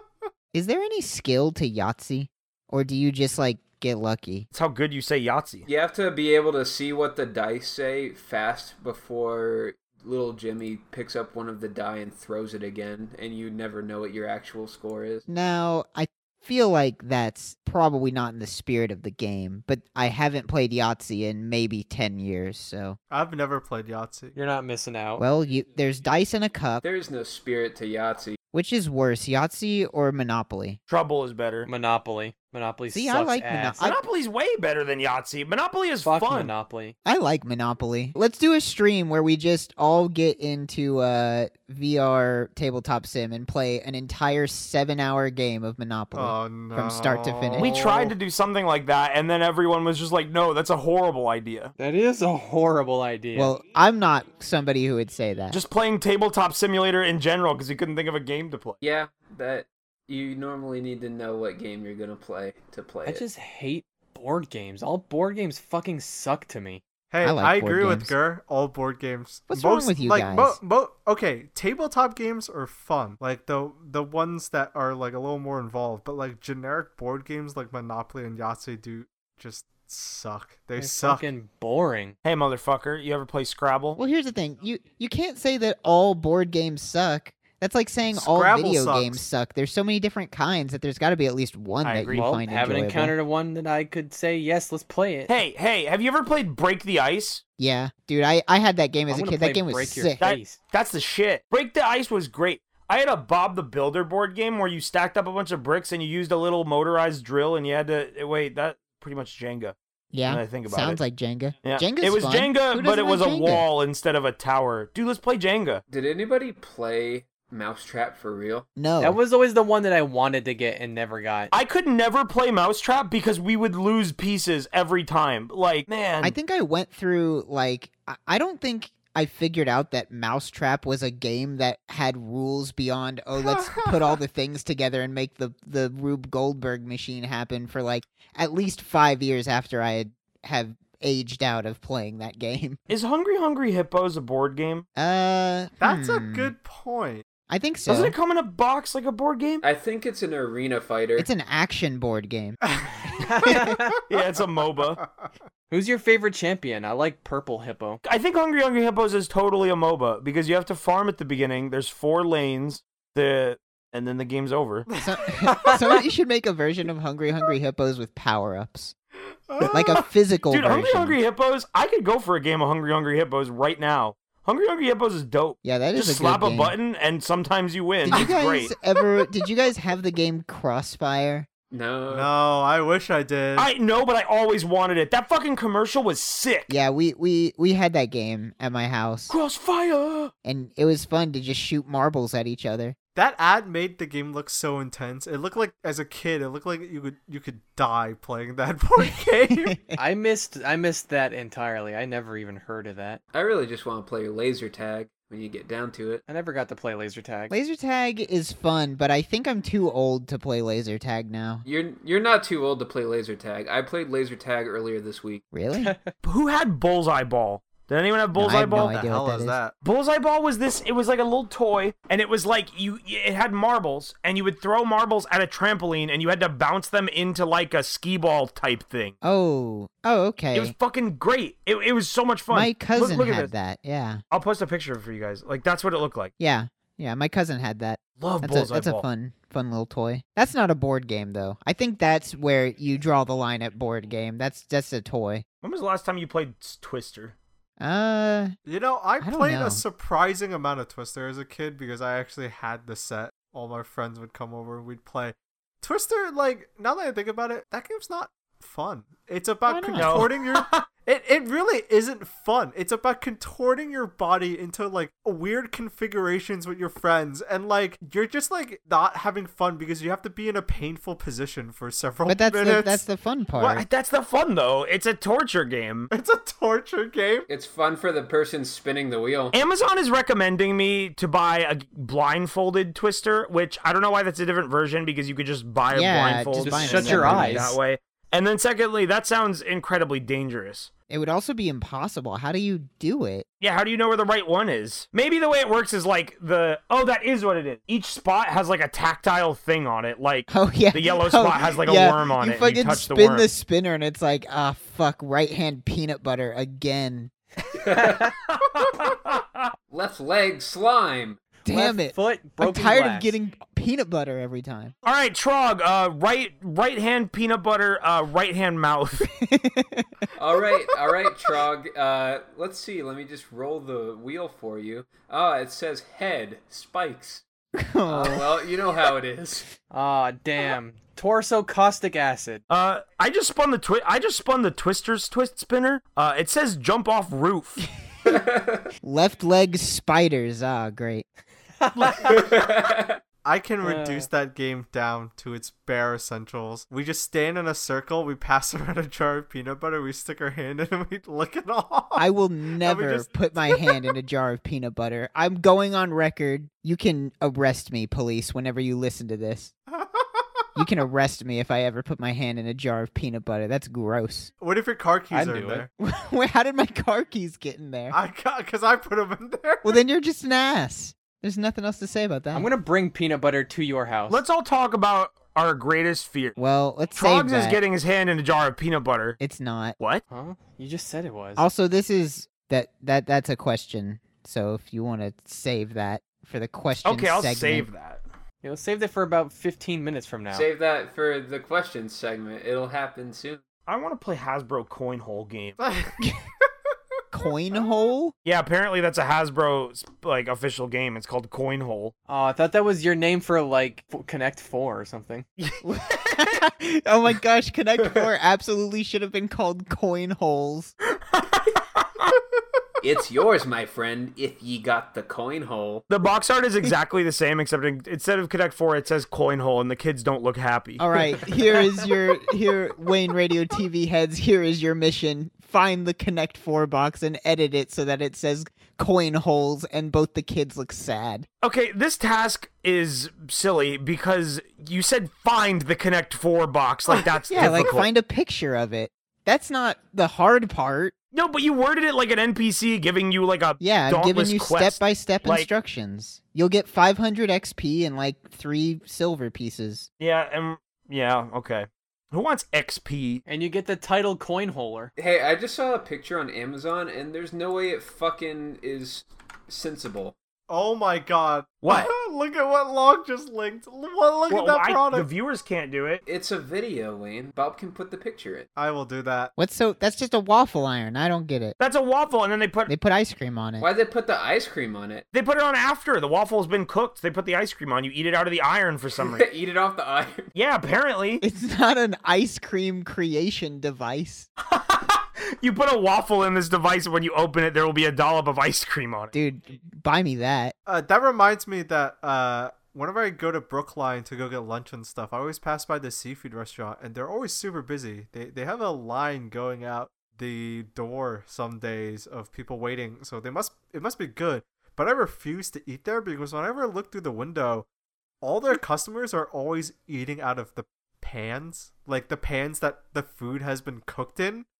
Is there any skill to Yahtzee, or do you just like get lucky? That's how good you say Yahtzee. You have to be able to see what the dice say fast before little Jimmy picks up one of the die and throws it again, and you never know what your actual score is. Now, I feel like that's probably not in the spirit of the game, but I haven't played Yahtzee in maybe 10 years, so. I've never played Yahtzee. You're not missing Oh. out. Well, you, there's dice in a cup. There is no spirit to Yahtzee. Which is worse, Yahtzee or Monopoly? Trouble is better. Monopoly. Monopoly See, I sucks like Mono- ass. I- Monopoly's way better than Yahtzee. Monopoly is Fuck fun. Monopoly. I like Monopoly. Let's do a stream where we just all get into uh, VR tabletop sim and play an entire seven hour game of Monopoly. Oh no! From start to finish. we tried to do something like that, and then everyone was just like, no, that's a horrible idea. That is a horrible idea. Well, I'm not somebody who would say that. Just playing tabletop simulator in general because you couldn't think of a game to play. Yeah, that you normally need to know what game you're gonna play to play I it. just hate board games. All board games fucking suck to me. Hey, I I, like board agree with games. Gur. All board games. What's wrong with you like, Mo- guys? mo- okay, tabletop games are fun. Like the the ones that are like a little more involved, but like generic board games like Monopoly and Yahtzee do just suck. They They're suck. fucking boring. Hey, motherfucker, you ever play Scrabble? Well, here's the thing. You you can't say that all board games suck. That's like saying all Scrabble video sucks. games suck. There's so many different kinds that there's got to be at least one I that agree. you Well, find haven't enjoyable. encountered a one that I could say yes. Let's play it. Hey, hey, have you ever played Break the Ice? Yeah, dude, I, I had that game as a I'm gonna kid. That play game was Break Your sick. Face. That- that's the shit. Break the Ice was great. I had a Bob the Builder board game where you stacked up a bunch of bricks and you used a little motorized drill and you had to eh, wait. That pretty much Jenga. yeah, Now that I think about sounds it. like Jenga. Yeah, Jenga's it was fun. Who Jenga, but doesn't it was like a Jenga? wall instead of a tower. Dude, let's play Jenga. Did anybody play Mousetrap for real? No, That was always the one that I wanted to get and never got. I could never play Mousetrap because we would lose pieces every time. Like, man, I think I went through like I, I don't think I figured out that Mousetrap was a game that had rules beyond oh let's put all the things together and make the the Rube Goldberg machine happen for like at least five years after I had have aged out of playing that game. is Hungry Hungry Hippos a board game? Uh, That's a hmm, good point. I think so. Doesn't it come in a box like a board game? I think it's an arena fighter. It's an action board game. Uh, yeah, it's a MOBA. Who's your favorite champion? I like Purple Hippo. I think Hungry Hungry Hippos is totally a MOBA because you have to farm at the beginning. There's four lanes, the and then the game's over. So, somebody should make a version of Hungry Hungry Hippos with power ups, like a physical Dude, version. Hungry Hungry Hippos, I could go for a game of Hungry Hungry Hippos right now. Hungry Hungry Hippos is dope. yeah, that is Just a slap good a game. button and sometimes you win. Did you it's guys great. ever? Did you guys have the game Crossfire? no. no, I wish I did. I know, but I always wanted it. That fucking commercial was sick. Yeah, we we we had that game at my house, Crossfire. and it was fun to just shoot marbles at each other. that ad made the game look so intense. It looked like as a kid, it looked like you could you could die playing that board game. I missed I missed that entirely. I never even heard of that. I really just want to play laser tag when you get down to it. I never got to play laser tag. Laser tag is fun, but I think I'm too old to play laser tag now. You're you're not too old to play laser tag. I played laser tag earlier this week. Really? Who had Bullseye Ball? Did anyone have Bullseye have no Ball? what the idea what hell that is is. that? Bullseye Ball was this. It was like a little toy, and it was like you. It had marbles, and you would throw marbles at a trampoline, and you had to bounce them into like a skee ball type thing. Oh, oh, okay. It was fucking great. It, it was so much fun. my Look- cousin look at had this. that. Yeah, I'll post a picture for you guys. Like that's what it looked like. yeah, yeah. My cousin had that. Love That's a Bullseye that's Ball. a fun fun little toy. That's not a board game though. I think that's where you draw the line at board game. That's that's a toy. When was the last time you played s- Twister? Uh, You know, I, I don't played know. a surprising amount of Twister as a kid because I actually had the set. All my friends would come over and we'd play. Twister, like, now that I think about it, that game's not fun. It's Why about not? contorting your It it really isn't fun. It's about contorting your body into like weird configurations with your friends and like you're just like not having fun because you have to be in a painful position for several But that's minutes. the, that's the fun part. Well, that's the fun though. It's a torture game. It's a torture game. It's fun for the person spinning the wheel. Amazon is recommending me to buy a blindfolded twister, which I don't know why that's a different version because you could just buy a Yeah, blindfold just buy and it Shut your do it eyes. that way. And then secondly, that sounds incredibly dangerous. It would also be impossible. How do you do it? Yeah, how do you know where the right one is? Maybe the way it works is like the oh, that is what it is. Each spot has like a tactile thing on it, like Oh yeah, The yellow Oh, spot has, like, a yeah. worm on you it, and you Fucking touch the spin worm. the spinner, and it's like, ah, fuck, right hand peanut butter again. Left leg slime. Damn Left it! Foot I'm broken tired of glass. getting peanut butter every time. All right, Trog, uh right right hand peanut butter, uh right hand mouth. All right, all right, Trog. Uh, let's see. Let me just roll the wheel for you. Oh, it says head spikes. Oh, Oh. well, you know how it is. Aw, damn. Torso caustic acid. Uh, I just spun the twi- I just spun the Twister's twist spinner. Uh, it says jump off roof. Left leg spiders. Ah, great. I can Uh. reduce that game down to its bare essentials. We just stand in a circle, we pass around a jar of peanut butter, we stick our hand in and we lick it off. I will never just- put my hand in a jar of peanut butter. I'm going on record. You can arrest me, police, whenever you listen to this. You can arrest me if I ever put my hand in a jar of peanut butter. That's gross. what if your car keys I'd are in do there? Where- How did my car keys get in there? I got because I put them in there. Well, then you're just an ass. There's nothing else to say about that. I'm gonna bring peanut butter to your house. Let's all talk about our greatest fear. Well, let's save Trogs that. is getting his hand in a jar of peanut butter. It's not. What? Huh? You just said it was. Also, this is that that that's a question. So if you want to save that for the question Okay, I'll segment. save that. You know, save that for about 15 minutes from now. Save that for the question segment. It'll happen soon. I want to play Hasbro Coin Hole game. coin hole. Yeah, apparently that's a Hasbro like official game. It's called Coin Hole. Oh, I thought that was your name for like f- Connect Four or something. oh my gosh, Connect Four absolutely should have been called coin holes. It's yours, my friend, if ye got the coin hole. The box art is exactly the same, except in- instead of Connect Four, it says Coin Hole, and the kids don't look happy. All right, here is your here Wayne Radio TV heads. Here is your mission: find the Connect Four box and edit it so that it says coin holes, and both the kids look sad. Okay, this task is silly because you said find the Connect Four box. Like that's Yeah, like difficult. find a picture of it. That's not the hard part. No, but you worded it like an NPC giving you like a Yeah, I'm dauntless giving you quest. step by step Like- instructions. You'll get 500 XP and like three silver pieces. yeah, and yeah, okay. Who wants XP? And you get the title coin holer. Hey, I just saw a picture on Amazon, and there's no way it fucking is sensible. oh my god! What? look at what Long just linked. L- Well, look Well, at that I- the product. viewers can't do it. It's a video, Wayne. Bob can put the picture in. I will do that. What's so? That's just a waffle iron. I don't get it. That's a waffle, and then they put They put ice cream on it. Why'd they put the ice cream on it? they put it on after the waffle's been cooked. They put the ice cream on. You eat it out of the iron for some reason. Eat it off the iron. yeah, apparently It's not an ice cream creation device. you put a waffle in this device, and when you open it, there will be a dollop of ice cream on it. Dude, buy me that. Uh, that reminds me that uh, whenever I go to Brookline to go get lunch and stuff, I always pass by the seafood restaurant, and they're always super busy. They they have a line going out the door some days of people waiting, so they must it must be good. But I refuse to eat there because whenever I look through the window, all their customers are always eating out of the pans, like the pans that the food has been cooked in,